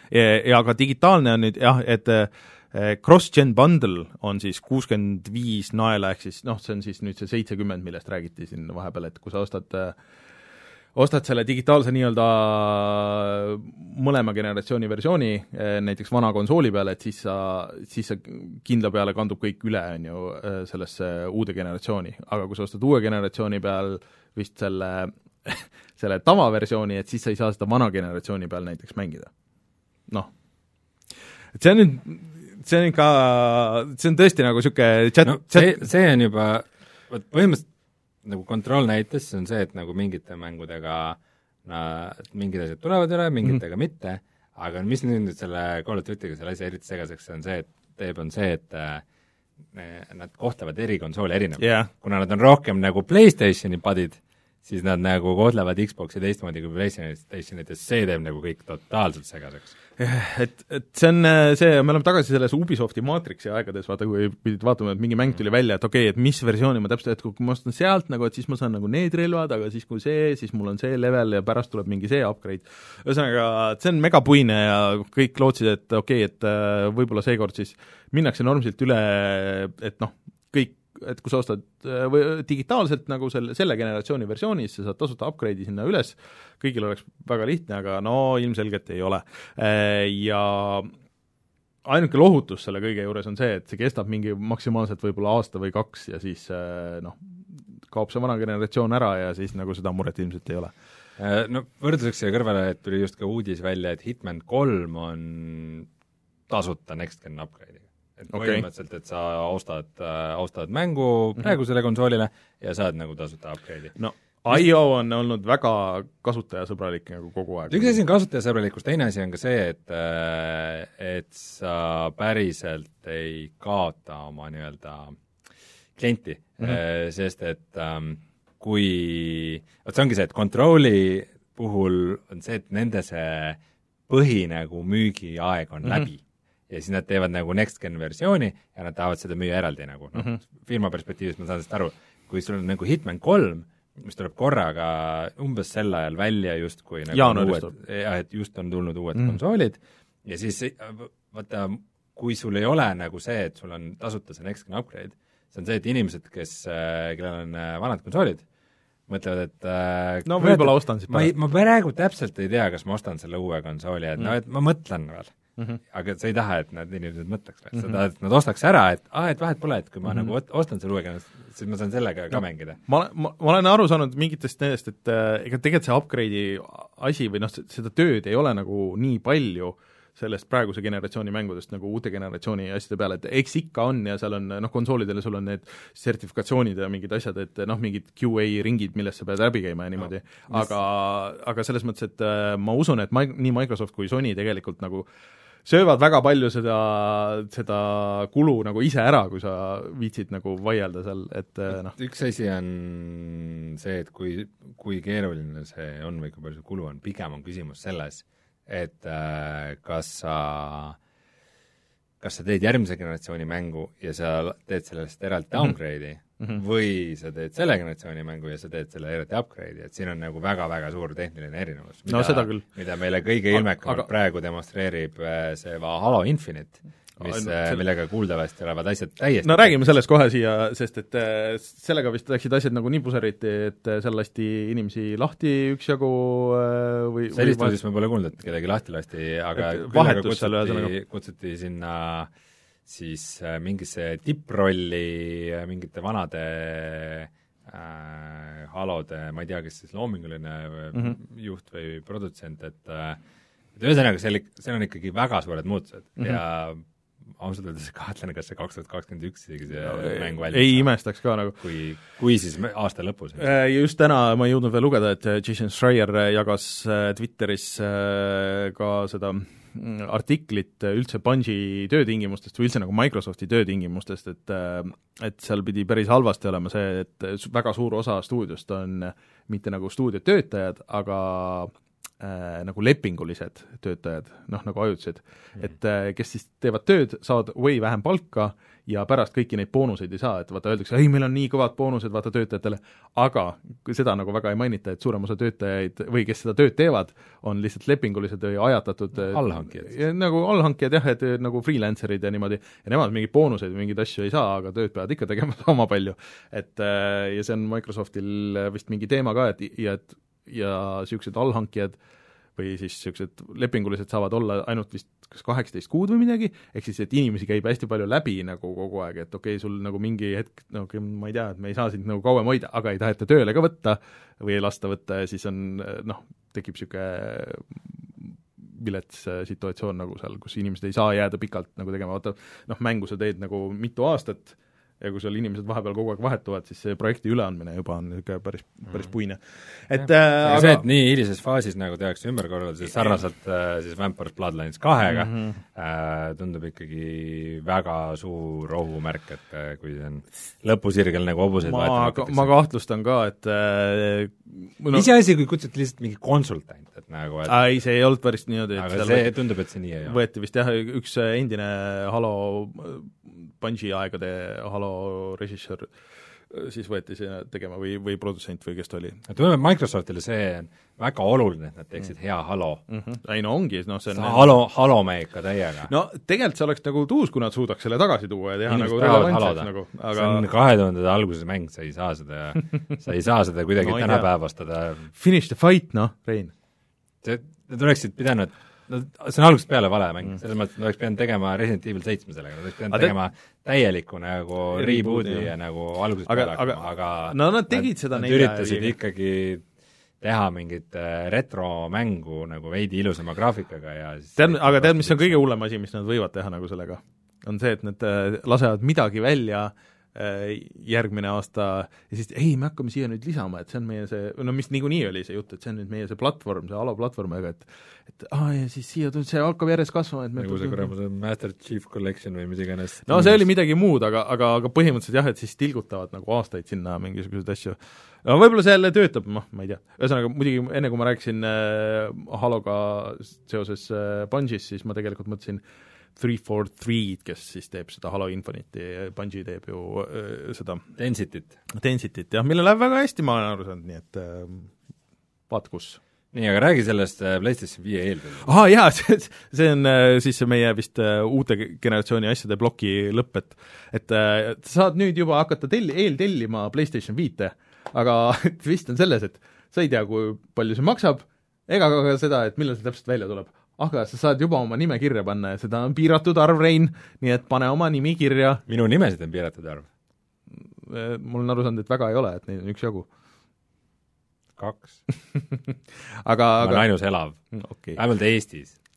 ja, ka digitaalne on nüüd jah, et eh, cross-gen bundle on siis kuuskümmend viis naela, ehk siis noh, see on siis nüüd see seitsekümmend, millest räägiti siin vahepeal, et kui sa ostad eh, ostad selle digitaalse nii-öelda mõlema generatsiooni versiooni eh, näiteks vana konsooli peale, et siis sa, siis sa kindla peale kandub kõik üle, on ju, sellesse uude generatsiooni. aga kui sa ostad uue generatsiooni peal vist selle selle tavaversiooni, et siis sa ei saa seda vana generatsiooni peal näiteks mängida. noh, et see on nüüd, see on ikka, see on tõesti nagu niisugune chat no chat see, see on juba, vot põhimõtteliselt nagu kontroll näitas, see on see, et nagu mingite mängudega nad, mingid asjad tulevad üle, mingitega mm -hmm. mitte, aga mis nüüd selle Call of Duty'ga selle asja eriti segaseks on see, et teeb, on see, et äh, nad kohtlevad eri konsoole erinevalt jah, kuna nad on rohkem nagu PlayStationi padid, siis nad nagu kohtlevad Xbox'i teistmoodi kui PlayStationit ja see teeb nagu kõik totaalselt segaseks. et, et see on see, me oleme tagasi selles Ubisofti Matrixi aegades, vaata kui pidid vaatama, et mingi mäng tuli välja, et okei okay,, et mis versiooni ma täpselt, et kui ma ostan sealt nagu, et siis ma saan nagu need relvad, aga siis kui see, siis mul on see level ja pärast tuleb mingi see upgrade. ühesõnaga, see on megapuine ja kõik lootsid, et okei okay,, et äh, võib-olla seekord siis minnakse normaalselt üle, et noh, kõik et kui sa ostad äh, või digitaalselt nagu selle, selle generatsiooni versiooni, siis sa saad tasuta upgrade'i sinna üles, kõigil oleks väga lihtne, aga no ilmselgelt ei ole. Ja ainuke lohutus selle kõige juures on see, et see kestab mingi maksimaalselt võib-olla aasta või kaks ja siis äh, noh, kaob see vana generatsioon ära ja siis nagu seda muret ilmselt ei ole. Äh, no võrdluseks siia kõrvale, et tuli just ka uudis välja, et Hitman kolm on tasuta next-gen upgrade'iga. Et Okei. põhimõtteliselt, et sa ostad äh,, ostad mängu Mhm. praegusele konsoolile ja saad nagu tasuta upgrade'i. no IO on olnud väga kasutajasõbralik nagu kogu aeg. üks asi on kasutajasõbralikkus, teine asi on ka see, et äh, et sa päriselt ei kaota oma nii-öelda klienti mm. -hmm. sest et ähm, kui, vot see ongi see, et Controli puhul on see, et nende see põhi nagu müügiaeg on mm -hmm. läbi ja siis nad teevad nagu next-gen versiooni ja nad tahavad seda müüa eraldi nagu noh mm -hmm., firma perspektiivist ma saan sellest aru, kui sul on nagu Hitman kolm, mis tuleb korraga umbes sel ajal välja justkui nagu uued, jah, et just on tulnud uued mm. Konsoolid ja siis vaata, kui sul ei ole nagu see, et sul on tasuta see next gen upgrade, see on see, et inimesed, kes, kellel on äh, vanad konsoolid, mõtlevad, et äh, no võib-olla ostan siis ma ei, ma praegu täpselt ei tea, kas ma ostan selle uue konsooli, et mm. no et ma mõtlen veel mm. -hmm. aga sa ei taha, et need inimesed mõtleks veel mm, -hmm. sa tahad, et nad ostaks ära, et aa, et vahet pole, et kui ma mm -hmm. nagu ostan selle uue konsooli, siis ma saan sellega ka mängida. ma olen, ma, ma olen aru saanud mingitest nendest, et äh, ega tegelikult see upgrade'i asi või noh, seda tööd ei ole nagu nii palju sellest praeguse generatsiooni mängudest nagu uute generatsiooni asjade peale, et eks ikka on ja seal on noh, konsoolidel sul on need sertifikatsioonid ja mingid asjad, et noh, mingid QA ringid, millest sa pead läbi käima ja niimoodi no, aga, aga selles mõttes, et äh, ma usun, et mi-, nii Microsoft kui Sony tegelikult nagu söövad väga palju seda, seda kulu nagu ise ära, kui sa viitsid nagu vaielda seal, et äh, noh, üks asi on see, et kui, kui keeruline see on või kui palju see kulu on, pigem on küsimus selles, et äh, kas sa, kas sa teed järgmise generatsiooni mängu ja sa teed sellest eraldi downgrade'i mm -hmm. Või sa teed selle generatsiooni mängu ja sa teed selle eraldi upgrade'i, et siin on nagu väga-väga suur tehniline erinevus. No seda küll. mida meile kõige ilmekamalt aga- praegu demonstreerib äh, see Halo Infinite, mis no äh, millega kuuldavasti olevad asjad täiesti no räägime sellest kohe siia, sest et äh, sellega vist läksid asjad nagu nii puseriti, et äh, seal lasti inimesi lahti üksjagu äh, või sellist uudist ma pole kuulnud, et kedagi lahti lasti, aga vahetus seal ühesõnaga. kutsuti sinna siis äh, mingisse tipprolli äh, mingite vanade äh, halode, ma ei tea, kes siis loominguline mm. -hmm. juht või produtsent, et äh, et ühesõnaga, seal, seal on ikkagi väga suured muutused mm. -hmm. ja ausalt öeldes kahtlen, kas see kaks tuhat kakskümmend üks isegi see mäng valmis ei imestaks ka nagu kui, kui siis aasta lõpus. Äh, just täna ma ei jõudnud veel lugeda, et äh, Jason Schreier äh, jagas äh, Twitteris äh, ka seda mm, artiklit üldse Bungi töötingimustest või üldse nagu Microsofti töötingimustest, et äh, et seal pidi päris halvasti olema see, et väga suur osa stuudiost on mitte nagu stuudiotöötajad, aga äh, nagu lepingulised töötajad, noh nagu ajutised mm., et äh, kes siis teevad tööd, saavad way vähem palka ja pärast kõiki neid boonuseid ei saa, et vaata, öeldakse, ei, meil on nii kõvad boonused, vaata, töötajatele, aga seda nagu väga ei mainita, et suurem osa töötajaid või kes seda tööd teevad, on lihtsalt lepingulised või ajatatud äh, allhankijad. ja nagu allhankijad jah, et äh, nagu freelancer'id ja niimoodi, ja nemad mingeid boonuseid või mingeid asju ei saa, aga tööd peavad ikka tegema sama palju. et äh, ja see on Microsoftil äh, vist mingi teema ka, et ja et ja niisugused allhankijad või siis niisugused lepingulised saavad olla ainult vist kas kaheksateist kuud või midagi, ehk siis et inimesi käib hästi palju läbi nagu kogu aeg, et okei okay,, sul nagu mingi hetk, no okei, ma ei tea, et me ei saa sind nagu kauem hoida, aga ei taheta tööle ka võtta või ei lasta võtta ja siis on noh, tekib niisugune vilets äh, situatsioon nagu seal, kus inimesed ei saa jääda pikalt nagu tegema, vaata noh, mängu sa teed nagu mitu aastat ja kui seal inimesed vahepeal kogu aeg vahetuvad, siis see projekti üleandmine juba on niisugune päris, päris puine. et äh, aga see, et nii hilises faasis nagu tehakse ümberkorraldusi sarnaselt äh, siis Vampire Bloodlines kahega mm, Mhm. -hmm. äh, tundub ikkagi väga suur ohumärk, et äh, kui see on lõpusirgel nagu hobuseid ma, ma kahtlustan ka, et äh, no, iseasi, kui kutsuti lihtsalt mingi konsultant, et nagu, et ei, see ei olnud päris niimoodi, et aga see tundub, et see nii ei ole. võeti vist jah, üks endine Halo, Bungi aegade Halo režissöör siis võeti sinna tegema või, või produtsent või kes ta oli et Microsoftile see on väga oluline, et nad teeksid hea Halo mm. -hmm. ei no ongi, noh see see on Halo, Halo me ikka täiega. no tegelikult see oleks nagu tuus, kui nad suudaks selle tagasi tuua ja teha Inimesed nagu relevantseks nagu, aga... see on kahe tuhandete alguses mäng, sa ei saa seda sa ei saa seda kuidagi No tänapäevastada, finish the fight, noh, Rein. see, nad oleksid pidanud no see on algusest peale vale mäng mm., selles mõttes, et nad oleks pidanud tegema Resident Evil seitsme sellega, nad oleks pidanud Aga te- tegema täieliku nagu Reboot'i, ja nagu algusest Aga- peale hakkama, aga- no nad tegid seda nad nelja ja üritasid viiega. ikkagi teha mingit äh, retromängu nagu veidi ilusama graafikaga ja tead, aga tead, mis on kõige hullem asi, mis nad võivad teha nagu sellega? on see, et nad äh, lasevad midagi välja äh, järgmine aasta ja siis ei, me hakkame siia nüüd lisama, et see on meie see, no mis niikuinii oli see jutt, et see on nüüd meie see platvorm, see Alo platvorm, aga et et aa ja siis siia tuleb, see hakkab järjest kasvama, et nagu see kuramuse Master Chief Collection või mis iganes no see oli midagi muud, aga, aga, aga põhimõtteliselt jah, et siis tilgutavad nagu aastaid sinna mingisuguseid asju. no võib-olla see jälle töötab, noh, ma ei tea. ühesõnaga muidugi enne, kui ma rääkisin äh, Haloga seoses äh, Bungis, siis ma tegelikult mõtlesin Three for Three'd, kes siis teeb seda Halo Infinite'i, Bungi teeb ju äh, seda Density't. Density't jah, millel läheb väga hästi, ma olen aru saanud, nii et äh, vaat kus nii, aga räägi sellest äh, PlayStation viie eeltööst. aa jaa, see, see on äh, siis meie vist äh, uute generatsiooni asjade ploki lõpp, et et sa saad nüüd juba hakata telli-, eeltellima PlayStation viite, aga twist on selles, et sa ei tea, kui palju see maksab, ega ka seda, et millal see täpselt välja tuleb. Aga sa saad juba oma nime kirja panna ja seda on piiratud arv, Rein, nii et pane oma nimi kirja, minu nimesid on piiratud arv, mul on aru saanud, et väga ei ole, et neid on üksjagu. kaks. aga, ma olen aga ainus elav, okei okay. vähemalt Eestis.